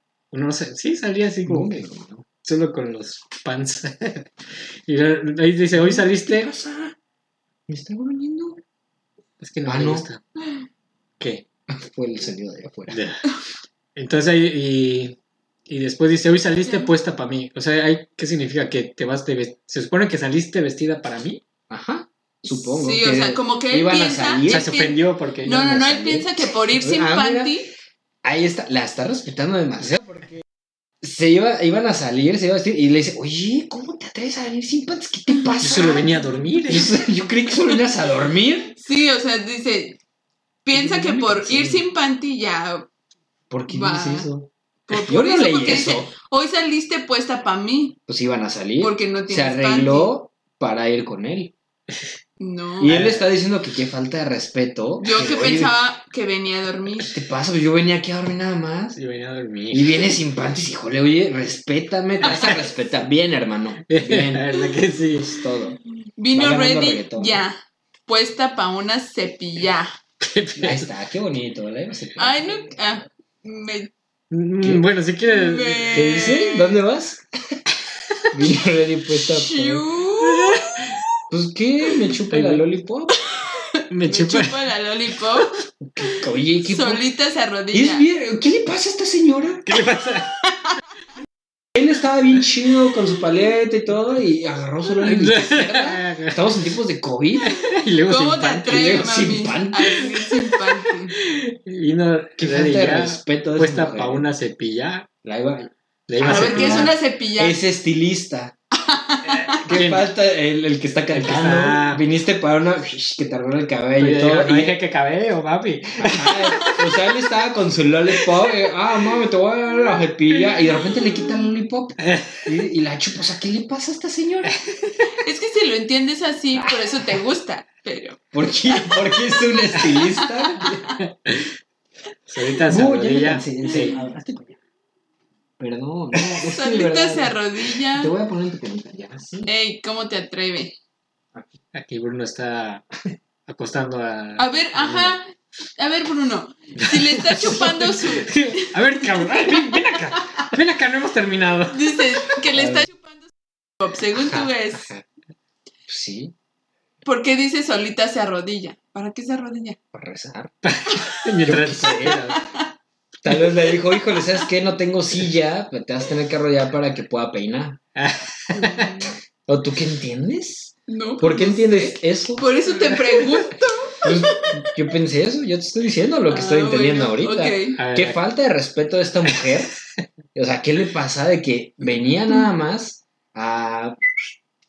No sé, sí salí así como que solo con los pants. y lo- ahí dice, hoy saliste. pasa? ¿Me está gruñendo? Es que no Ah, me no. gusta. ¿Qué? Fue el sonido de afuera. Entonces ahí y, y después dice, hoy saliste puesta para mí. O sea, ahí, ¿qué significa? Que te vas de ves- Se supone que saliste vestida para mí. Ajá, supongo. Sí, que- o sea, como que él iban a piensa. salir. O sea, él se pi- ofendió porque... No, no, no, él salir. piensa que por ir sin Ah, mira. panty. Ahí está, la está respetando demasiado porque se iba, iban a salir, se iba a vestir y le dice, oye, ¿cómo te atreves a venir sin pants? ¿Qué te pasa? Yo solo venía a dormir. Yo, so- yo creí que solo venías a dormir. Sí, o sea, dice. Piensa que por ir sin panty ya. ¿Por qué Va. dices eso? Por, Yo por no eso, leí porque eso. dice, hoy saliste puesta para mí. Pues iban a salir. Porque no se tienes panty. arregló para ir con él. No. Y él le está diciendo que qué falta de respeto. Yo que Oye, pensaba que venía a dormir. ¿Qué te pasa? Pues yo venía aquí a dormir nada más. Yo venía a dormir. Y viene sin panties, híjole, oye, respétame, te vas a respetar. Bien, hermano. La Bien. verdad que sí. Es todo. Va Vino ganando ready reggaetón. ya. Puesta para una cepilla. Ahí está, qué bonito, ¿la iba a aceptar. Ay, no. ah, me- Mm, Bueno, si quieres... me- ¿Qué dice? ¿Dónde vas? Vino ready puesta. por- Chiu, Pues qué, me chupa la lollipop. Me Me chupa. chupa la lollipop. Oye, qué po- Solita se arrodilla. es bien. ¿Qué le pasa a esta señora? ¿Qué le pasa? Él estaba bien chido con su paleta y todo y agarró su lollipop. Estamos en tiempos de COVID. y luego ¿Cómo sin te pan. atreves, luego sin mami? panty. A venir sin panty. Y no, Qué le falta de diría, respeto de esa puesta mujer. para una cepilla. La iba- Le iba A ver, cepillar. ¿qué es una cepilla? Ah, Es estilista. ¿Qué ¿Quién? falta el, el que está que cantando? está- Viniste para una que te arruinó el cabello Oye, y todo. no y- dije que cabello, papi. Ajá, o sea, él estaba con su lollipop. eh, ah, mami, te voy a dar la cepilla. Y de repente le quita el lollipop. Y, y la chupa. O sea, ¿qué le pasa a esta señora? Es que si lo entiendes así, por eso te gusta. Pero ¿Por qué, por qué es un estilista? Solita se No, ya me arrodilla. cansé, en serio, hablaste con ella. Perdón, no, es que de solita verdad, se arrodilla. Te voy a poner en tu comida, ya, sí. Ey, ¿cómo te atreve? Aquí Bruno está acostando a. A ver, ajá. A ver, Bruno. Si le está chupando su. A ver, cabrón. ay, Ven, ven acá. Ven acá, no hemos terminado. Dice que le está chupando su. pop, Según tú ves. Sí, ¿Por qué dice solita se arrodilla? ¿Para qué se arrodilla? por rezar. Mientras. Tal vez le dijo, híjole, ¿sabes qué? No tengo silla, pero te vas a tener que arrodillar para que pueda peinar. ¿O tú qué entiendes? No. ¿Por qué no entiendes sé. eso? Por eso te pregunto. Pues, yo pensé eso, yo te estoy diciendo lo que estoy Ah, entendiendo bueno, ahorita. ok. A ver, Qué falta de respeto de esta mujer. O sea, ¿qué le pasa de que venía nada más a,